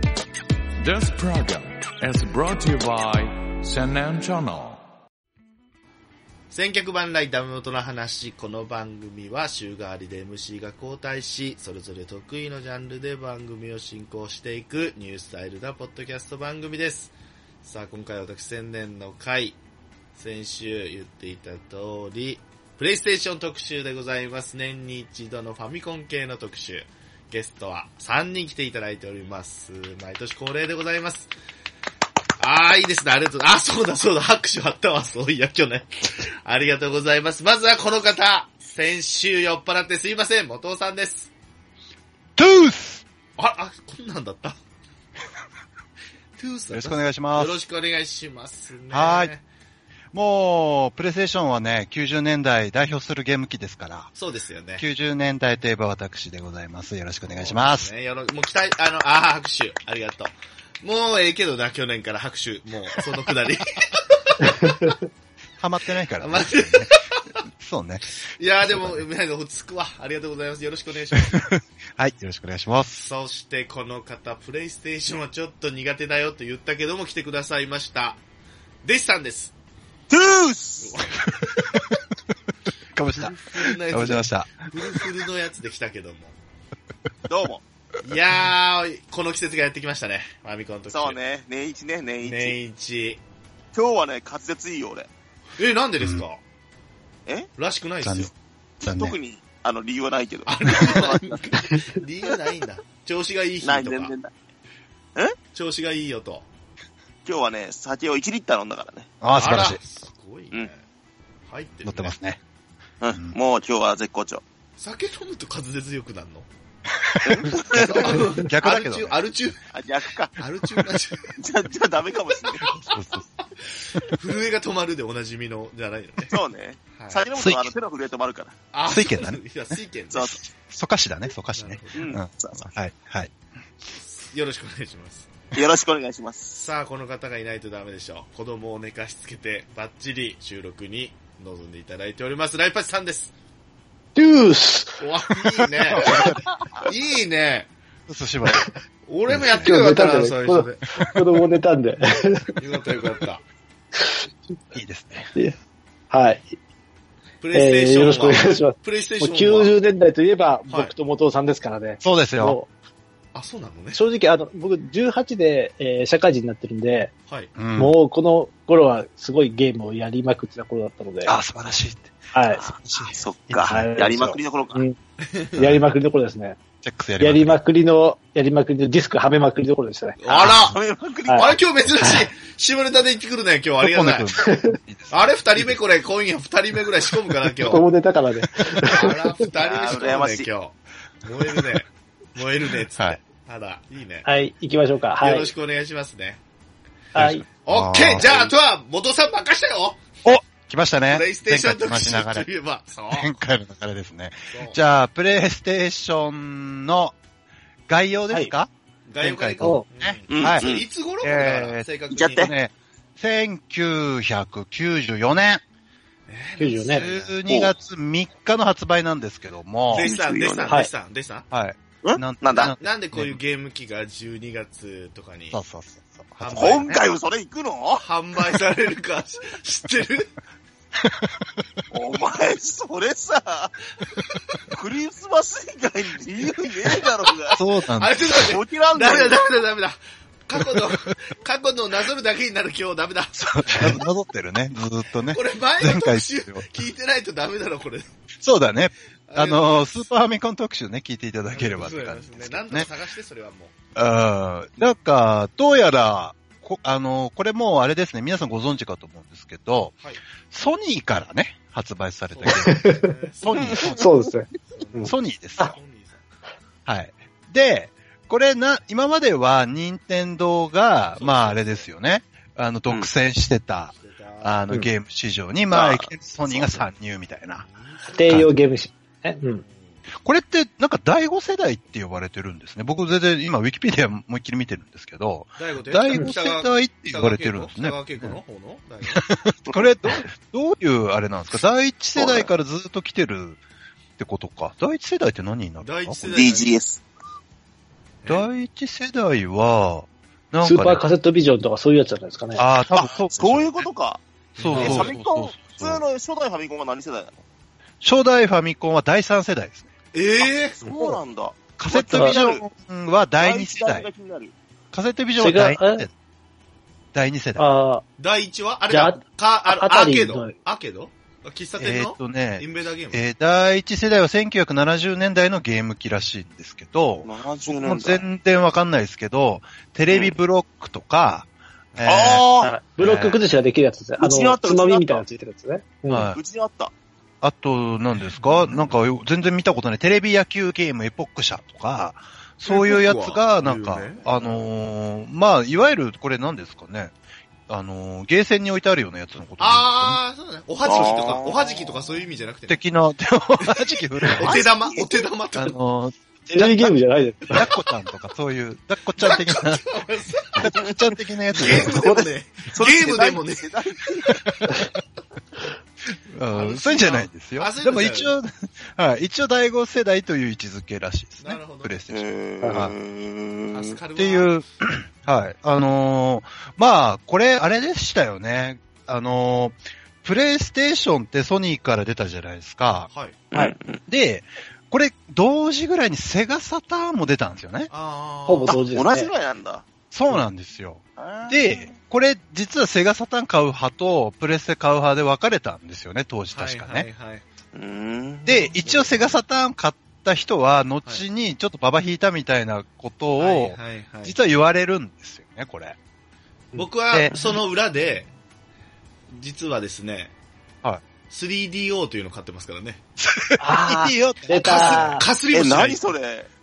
This program is brought to you by 千年チャンネル千客万来ダメ元の話この番組は週替わりで MC が交代しそれぞれ得意のジャンルで番組を進行していくニュースタイルなポッドキャスト番組ですさあ今回私千年の回先週言っていた通りプレイステーション特集でございます年に一度のファミコン系の特集ゲストは3人来ていただいております毎年恒例でございますああ、いいですね。ありがとう。あ、そうだ、そうだ。拍手あったわ。そういや、去年。ありがとうございます。まずはこの方。先週酔っ払ってすいません。元尾さんです。トゥースあ、あ、こんなんだった。トゥースよろしくお願いしまよろす。しくお願いしますね。はーい。もう、プレイステーションはね、90年代代表するゲーム機ですから、そうですよね。 90年代といえば私でございます。よろしくお願いします。ね、よろ、もう期待、あの、あー拍手。ありがとう。もうええけどな、去年から拍手。もう、そのくだ り。ハマってないからね。まずそうね。いやーでも、なんか落ち着くわ。ありがとうございます。よろしくお願いします。はい、よろしくお願いします。そしてこの方、プレイステーションはちょっと苦手だよと言ったけども来てくださいました。弟子さんです。トゥースかぶした。かぶしました。フルフルのやつで来たけども。どうも。いやー、この季節がやってきましたね。ファミコンとそう。ね。年一ね、年一。年一。今日はね、滑舌いいよ、俺。え、なんでですか、えらしくないですよ。残特念。に、あの、理由はないけど。理由ないんだ。調子がいい日となかい、、全然ない。調子がいいよと。今日はね、酒を1リッター飲んだからね。ああ、素晴らしいあ。すごいね。うん入ってる、ね。乗ってますね。うん。んもう今日は絶好調。 酒飲むと滑舌良くなるの逆だけどねアルチュー、あ、逆か。アルチュー、アルチューラジオじゃ、じゃダメかもしれ ない。そうそう震えが止まるでおなじみの、じゃないのね。そうね。はい酒飲むと、あの、手の震え止まるから。あ水拳だね。いや、水拳そうだ。そ蘇歌詞だね、蘇歌詞ね。う。う。うんん。はそうそい、はい。う。よろしくお願いします。うよろしくお願いします。さあ、この方がいないとダメでしょう。子供を寝かしつけて、バッチリ収録に臨んでいただいております。ライパチさんです。トゥースおわ、いい ね。いいね。そうしばらく。俺もやってくれたな、最初子供寝たんで。で。よかった、よかった。いいですね。はい。プレイステ えーションは、ー、よろしくお願いします。プレイステーもシうョンは、 90年代といえば、い僕と元尾さんですからね。そうですよ。もあ、そうなのねう。正直、あの、僕18で、えー社会人になってるんで、はい。うんもうこの頃はすごいゲームをやりまくってた頃だったので、ああ、素晴らしいって。はい。素晴らしい。そっはか。いやりまくりどころか。やりまくりの頃ですね。チェックスやりやますりまくりの、やりまくりのディスクはめまくりの頃でしたね。あらやりまくり。はいあれ今日珍しい。下ネタで行ってくるね、今日。ありがたい。あれ二人目これ、今夜二人目ぐらい仕込むかな、今子 日。供寝たからね。あら、二人目仕いや込ー羨むまねしい、今日。燃える ね。燃えるね、つって。はいあら、いいね。はい、行きましょうか。はよいろし。くお願いしますね。はい。オッケーじゃあ、あとは、元さん任したよ来ましたね。プレイステーション特前回と同じ流集れといえば。そう。 前回の流れですね。そうじゃあ、プレイステーションの概要ですか、外国に行おこうん。はう。いいついつ頃からだかえら、ー正確に。行っちゃってね、1994年94年。 12月3日の発売なんですけどもデ、シさん、デシさん、はいデシさん、デシさん。はい。んなんだ なんでこういうゲーム機が12月とかにそうそうそうそう。発売今回もそれ行くの販売されるか し知ってるお前、それさ、クリスマス以外に理由ねえだろうが。そうなんあでれす。ちょっと待って。こちらんダメだ、だダよ。メだ、ダメだ。過去の、 過去のなぞるだけになる今日ダメだ。なぞってるね。ずーっ とねこ。れ前前の回特で集すよ聞いてないとダメだろ、これ。そうだね。あれ、の、スーパーファミコン特集ね、聞いていただければってそうなん感でじすでねす。けどなんとか探して、それはも うんなんか、どうやら、こあの、これもうあれですね、皆さんご存知かと思うんですけど、はいソニーからね、発売されう。たゲーム。ソニー、ソニそうですね。ーんソニーですさよ。はい。で、これな、今までは任天堂が、そうまああれですよね、あの、独占してた、ん。あの、うんゲーム市場に、ままあ、あいきなりソニーが参入みたいな。低用ゲームし、ね。うん。これって、なんか第5世代って呼ばれてるんですね。僕全然今、ウィキペディアもう一気に見てるんですけど、第5第5世代って呼ばれてるんですね北。川景子の方の第五 これどう、どういうあれなんですか第一世代からずっと来てるってことか。第一世代って何になるの第一世代 DGS。第一世代は、なんスーパーか、カね、セットビジョンとかそういうやつじゃないですかね。ああ、多分そう。そういうことか。そうえそうそフうァミコン、普通そうの初代ファミコンが何世代なの初代ファミコンは第三世代ですね。ええそうなんだ。カセットビジョンは第二世代。が気になる。カセットビジョンは第二世セ代。第二世代。あ第1話あれじゃだあか、あの、あアたーりケーのドアーケード喫茶店えーのっ、とねイ、ンベーダーゲーム、えー第一世代は1970年代のゲーム機らしいんですけど、 70もう年代。全然わかんないですけど、テレビブロックとか、えーああ、ブロック崩しができるやつですね。あうちにあの、ったつまみみたいなのついてるやつね。うんはあ、いうちにあった。あと、何ですかなんかよ、全然見たことない。テレビ野球ゲームエポック社とか、そういうやつが、なんかエポッ、クはあのーまあ、いわゆる、これ何ですかね。あのーゲーセンに置いてあるようなやつのことですかね。あー、そうだね。おはじきとか、あーおはじきとかそういう意味じゃなくてね、的な、でも、正直 古い。お手玉お手玉とあか。のー、テレビゲームじゃないです。だっこちゃんとか、そういう、だっこちゃん的な、だっこちゃん的なやつゲームでも ね、ゲームでもね、うん、そういうんじゃないんですよあ。そういでうんもじ一ゃ応、はい、一応 第5世代という位置づけらしいですなねるほ。どプレイステーション。えはー助。かるわってい。う、 はい。あのーまあ、これ、あれでしたよね。あのープレイステーションってソニーから出たじゃないですか。はい。はい。で、これ、同時ぐらいにセガサターンも出たんですよね。あー。ほぼ同時ですね。同じぐらいなんだ。そうなんですよ。あーで、、これ、実はセガサターン買う派と、プレステ買う派で分かれたんですよね、当時確かね。はいはいはい。うーん、で、一応セガサターン買った人は、後にちょっとババ引いたみたいなことはいを、はいはい実は言われるんですよね、これ。僕では、その裏で、実はですね、は 3DO というのを買ってますからね。あいいよってー出かたす、かすりえ、もしない何。それ